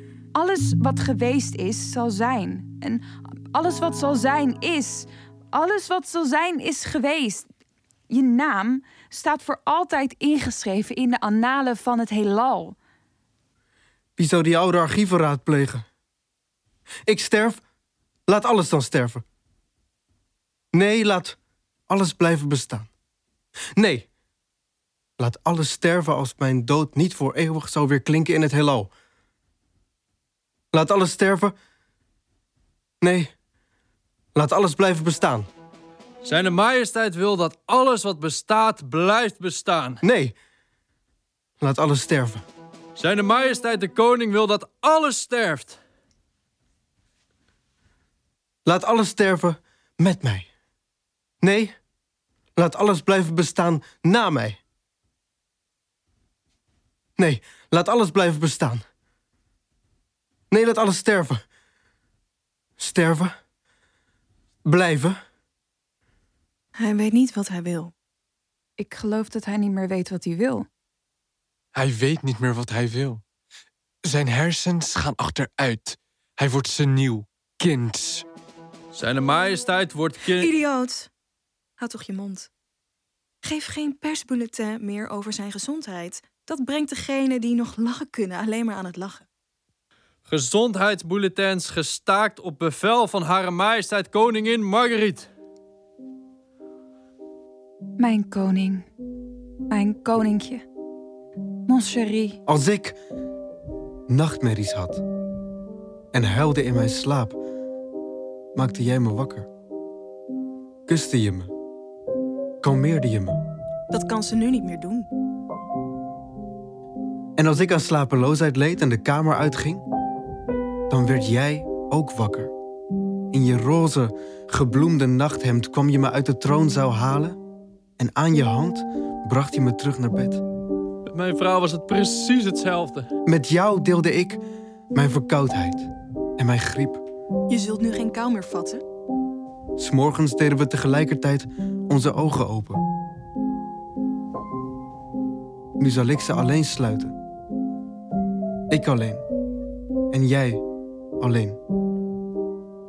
Alles wat geweest is, zal zijn. En alles wat zal zijn, is. Alles wat zal zijn, is geweest. Je naam staat voor altijd ingeschreven in de annalen van het heelal. Wie zou die oude archieven raadplegen? Ik sterf. Laat alles dan sterven. Nee, laat alles blijven bestaan. Nee. Laat alles sterven als mijn dood niet voor eeuwig zou weer klinken in het heelal. Laat alles sterven. Nee. Laat alles blijven bestaan. Zijn majesteit wil dat alles wat bestaat blijft bestaan. Nee. Laat alles sterven. Zijn majesteit de koning wil dat alles sterft. Laat alles sterven met mij. Nee, laat alles blijven bestaan na mij. Nee, laat alles blijven bestaan. Nee, laat alles sterven. Sterven. Blijven. Hij weet niet wat hij wil. Ik geloof dat hij niet meer weet wat hij wil. Hij weet niet meer wat hij wil. Zijn hersens gaan achteruit. Hij wordt seniel, kind. Zijn majesteit wordt kind... Idioot. Houd toch je mond. Geef geen persbulletin meer over zijn gezondheid. Dat brengt degene die nog lachen kunnen alleen maar aan het lachen. Gezondheidsbulletins gestaakt op bevel van Hare Majesteit Koningin Marguerite. Mijn koning. Mijn koninkje. Mon chéri. Als ik nachtmerries had en huilde in mijn slaap, maakte jij me wakker. Kuste je me. Kalmeerde je me. Dat kan ze nu niet meer doen. En als ik aan slapeloosheid leed en de kamer uitging, dan werd jij ook wakker. In je roze, gebloemde nachthemd kwam je me uit de troonzaal halen en aan je hand bracht je me terug naar bed. Met mijn vrouw was het precies hetzelfde. Met jou deelde ik mijn verkoudheid en mijn griep. Je zult nu geen kou meer vatten. S'morgens deden we tegelijkertijd onze ogen open. Nu zal ik ze alleen sluiten. Ik alleen. En jij alleen.